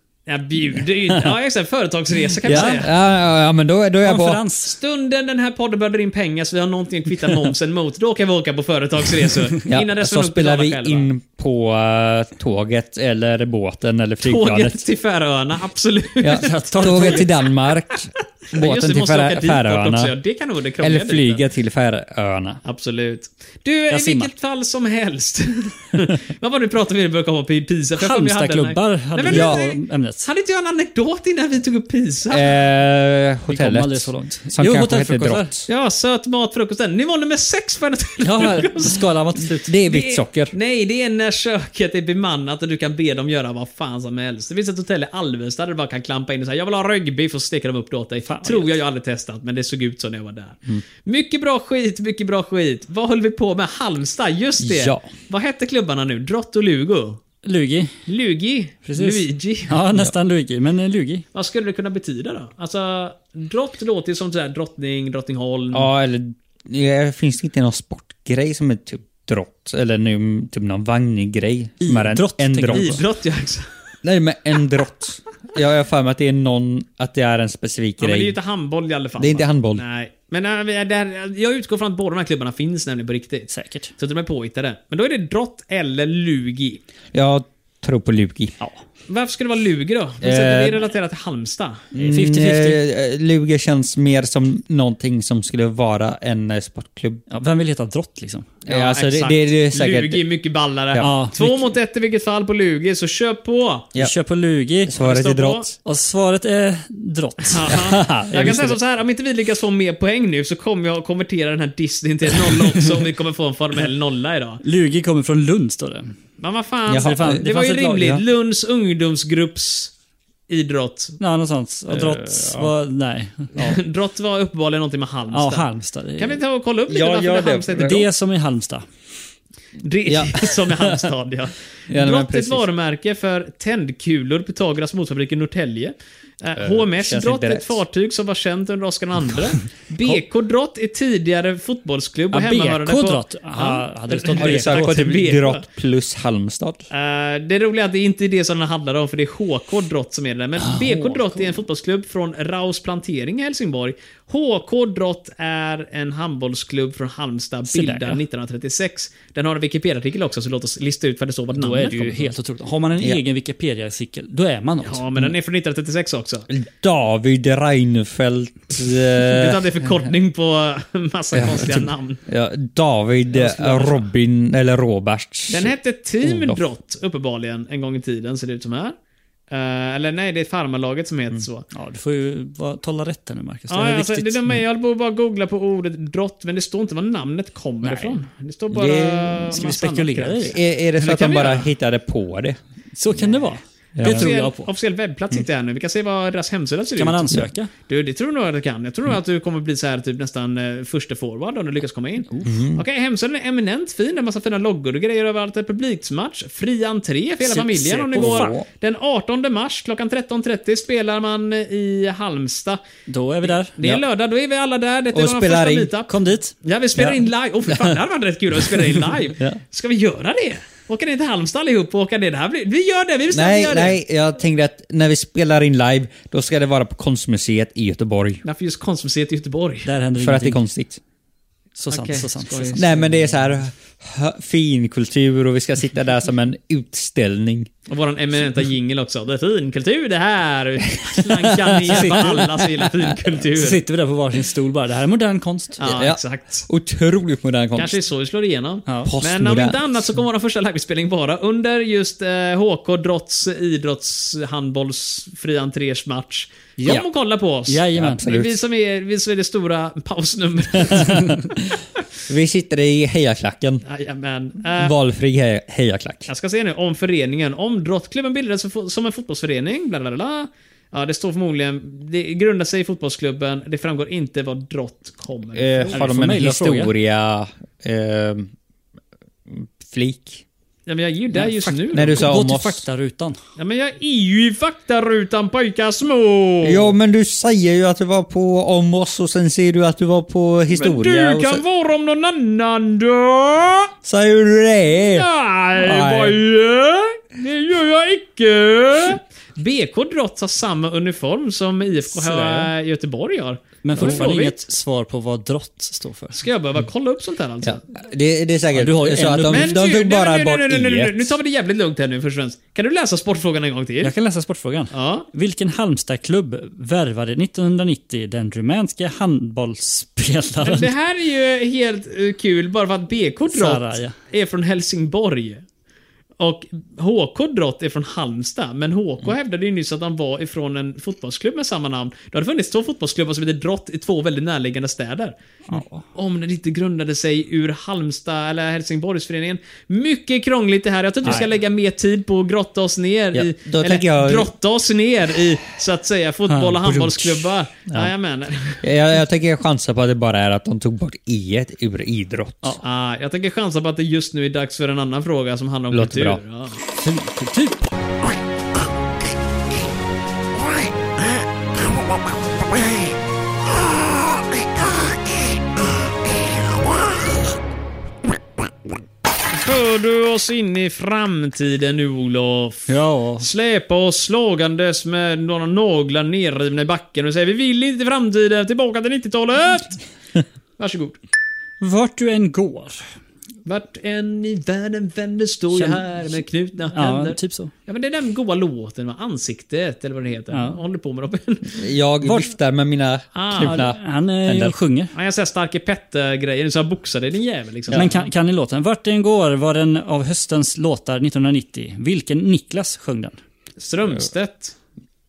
Jag bjuder ju inte. Ja, exakt. Företagsresa kan vi Ja, säga. ja, ja, ja, men då, då är jag på. Konferens. Stunden den här podden börjar dra in pengar så vi har någonting att kvitta momsen mot, då kan vi åka på företagsresor. Innan Ja, dess får så nog spelar betala vi själva. in på eh, tåget eller båten eller flygplanet. Tåget till Färöarna, absolut. Ja, tåget till Danmark, Just båten det, till måste åka Fär- dit bort också. Ja, Färöarna det kan nog det krångliga eller biten. flyga till Färöarna. Absolut. Du, i simmar. vilket fall som helst. Vad var det vi pratade om när vi började komma upp i Pisa? För jag får mig hade den här- Halmstadklubbar hade Nej, vi men ja, du- ämnet. Eh. Hade inte jag en anekdot innan vi tog upp Pisa? Eh, Vi kom aldrig hotellet. så långt. Som Jo, kanske heter hotellfrukostar. Drott. Ja, söt mat, frukosten. Nivå nummer sex för en Ja, hotellfrukost. skalan var till slut. Det är Det är- vitt socker. Nej, det är när köket är bemannat och du kan be dem göra vad fan som helst. Det finns ett hotell i Alvesta där du bara kan klampa in och säga jag vill ha röggbiff och steker de upp det åt dig. vad Tror jag, jag har aldrig testat, men det såg ut så när jag var där. Mycket bra skit, mycket bra skit. Vad höll vi på med? Halmstad, just det. Ja. Vad hette klubbarna nu? Drott och Lugo? Lugi. Lugi? Precis. Luigi? Ja, nästan Lugi, men eh, Lugi. Vad skulle det kunna betyda då? Alltså, drott låter ju som sådär drottning, drottningholm. Ja, eller eh, finns det inte någon sportgrej som är typ drott? Eller nu, typ någon vagngrej? som är en- Idrott, en tänker drott. jag. Idrott ja, exakt. Nej, men en drott. Jag har för mig att det är någon, att det är en specifik Ja, men grej. det är ju inte handboll i alla fall. Det är inte va? handboll. Nej. Men äh, vi är där, jag utgår från att båda de här klubbarna finns nämligen på riktigt. Säkert. Så att de är påhittade. Men då är det drott eller lugi. Jag tror på Lugi. Ja. Varför skulle det vara lugi då? Finns inte det relaterat till Halmstad? mm, 50-50. Eh, Lugi känns mer som någonting som skulle vara en eh, sportklubb. Ja, vem vill heta Drott liksom? Eh, alltså, det, det, det är säkert... Lugi är mycket ballare. Ja. Två mot ett i vilket fall på lugi, så köp på! Ja. Vi kör på Lugi. Svaret är Står på. drott. Och svaret är Drott. Aha. Jag kan visste säga som det. så här, om inte vi lyckas få mer poäng nu så kommer jag att konvertera den här Disney till en nolla också om vi kommer få en formell nolla idag. Lugi kommer från Lund, står det. Men vad fan, Jaha, det, fan, det det var ju fanns ett lag, rimligt. ja. Lunds ungdomsgrupps idrott. Ja, något sånt. Och Drott var... Nej. Drott var uppenbarligen någonting med Ja, Halmstad. Halmstad. det är- kan vi ta och kolla upp lite Ja, varför gör det det. Halmstad heter Det som är Halmstad. Det Ja. som är Halmstad, ja. men Drott är ett precis. varumärke för tändkulor, Pythagoras motorfabrik i Norrtälje. Eh, HMS känns Drott inte är ett rätt. fartyg som var känt under Oscar II. BK Drott är tidigare fotbollsklubb Ja, och hemmahörande BK på... Drott. Ja, hade det stått Har du sagt på typ BK? drott plus Halmstad? Eh, det roliga är att det inte är det som den handlar om, för det är HK Drott som är det där. Men Ah, BK Drott är en fotbollsklubb från Raus Plantering i Helsingborg. HK Drott är en handbollsklubb från Halmstad, Se där, bildad ja. 1936. Den har en Wikipedia-artikel också, så låt oss lista ut vad det står vad Då är namnet det kommer ju från. helt otroligt. Har man en Ja. egen Wikipedia-artikel, då är man något. Ja, men den är från 1936 också. David Reinfeldt... Utan Eh, det är förkortning på massa Ja, konstiga typ. namn. ja, David eh, Robin eller Roberts. Den hette Team Olof. Drott, uppenbarligen, en gång i tiden, ser det ut som här. Eh, eller nej, det är farmarlaget som heter Mm. så. Ja, du får ju vara- tala rätt här nu Marcus. Det Ja, är alltså, det viktigt. är med, jag höll på att bara googla på ordet drott, men det står inte var namnet kommer Nej. ifrån. Det står bara... Det- Ska vi massa spekulera annat. i det? Är, är det så det att kan de vi bara göra. hittade på det? Så kan det vara. Det tror Officiell, jag på. officiell webbplats sitter jag nu. Vi kan se vad deras hemsida ser Mm. Kan man ut. ansöka? Mm. Du, det tror jag nog att du kan. Jag tror nog att du kommer bli så här typ nästan eh, första forward om du lyckas komma in. Mm. Mm. Okej, hemsidan är eminent fin. Det är en massa fina loggor och grejer överallt. En publiksmatch. Fri entré för hela Se- familjen se om det på går. fan. Den 18 mars klockan 13.30 spelar man i Halmstad. Då är vi där. Det är Ja. lördag, då är vi alla där. Detta Och är vår spelar första in. meetup. Kom dit. Ja, vi spelar Ja. in live. Åh, för fan, det hade varit rätt kul att spela in live. Ja. Ska vi göra det? Åka ner till Halmstad allihop och åka ner. Det här blir, vi gör det, vi bestämmer Nej, vi gör nej, jag tänkte att när vi spelar in live, då ska det vara på Konstmuseet i Göteborg. det. Varför just konstmuseet i Göteborg? Där händer För att det är ingenting. konstigt. Så sant, Okej, så sant. Så skoj. sant. Nej, men det är så här hö- fin kultur och vi ska sitta där som en utställning. Och våran eminenta jingel också. Det är finkultur det här! Slanka ner på allas vill Så finkultur. sitter vi där på varsin stol bara. Det här är modern konst. Ja, Ja. exakt. Otroligt modern konst. Kanske är så vi slår igenom. Ja. Men om Postmodern. inte annat så kommer vår första livespelning vara under just eh, HK Drotts idrotts handbolls fri entrésmatch. Kom Ja. och kolla på oss. Jajamän. Det är Absolut. vi som är, vi som är det stora pausnumret. Vi sitter i hejaklacken. Jajamän. Mm. Eh, Valfri he- hejaklack. Jag ska se nu om föreningen. Om Drottklubben bildades fo- som en fotbollsförening, bla bla bla, bla. Ja, det står förmodligen... Det grundar sig i fotbollsklubben. Det framgår inte var Drott kommer ifrån. Eh, har du får de en mejla frågan. historia... Eh, flik? Ja, men jag är ju där just nu. När du sa Gå om till oss. faktarutan. Ja, men jag är ju i faktarutan pojkar små! Ja, men du säger ju att du var på om oss och sen säger du att du var på men historia. du och kan så, vara om någon annan då! Säger du det? Nej, Nej. boje! Det gör jag icke! BK Drott har samma uniform som IFK här i Göteborg har. Men fortfarande Blåvitt. inget svar på vad drott står för. Ska jag behöva kolla upp sånt här alltså? Ja, det, det är säkert Ja, du har ju så en att de, lucka. Men de du, tog nu, bara nu, bort nu, nu, nu, nu, nu, i nu tar vi det jävligt lugnt här nu först och främst. Kan du läsa sportfrågan en gång till? Jag kan läsa sportfrågan. Ja. Vilken Halmstadklubb värvade 1990 den rumänska handbollsspelaren? Det här är ju helt eh, kul bara för att BK Drott Saraja. är från Helsingborg. Och HK Drott är från Halmstad, men HK Mm. hävdade ju nyss att han var ifrån en fotbollsklubb med samma namn. Det har funnits två fotbollsklubbar som heter Drott i två väldigt närliggande städer. Om den inte grundade sig ur Halmstad eller Helsingborgsföreningen. Mycket krångligt det här. Jag tror att vi ska lägga mer tid på att grotta oss ner Ja, i... då Eller tänker jag- grotta oss ner i, så att säga, fotboll och handbollsklubbar. Jajamän. jag, jag tänker chansa på att det bara är att de tog bort i ur idrott. Ah, jag tänker chansa på att det just nu är dags för en annan fråga som handlar om Låter kultur. bra. Ja. Finkultur. För du oss in i framtiden nu, Olof? Ja. Släpa oss slagandes med några naglar nerrivna i backen och säger vi vill inte till framtiden, tillbaka till 90-talet! Varsågod. Vart du än går. Vart än i världen vänder står jag Känn- här med knutna händer. Ja, typ så. Ja, men det är den goa låten, va? Ansiktet, eller vad det heter. Ja. Jag håller på med Robin. Jag viftar med mina Ah, Ja, knutna... Han eh, Händer. sjunger. Ja, jag säger Starke Petter-grejen, så jag boxade din jävel liksom. Men kan, kan ni låten? Vart den går var en av höstens låtar 1990. Vilken Niklas sjöng den? Mm. Strömstedt. Eh,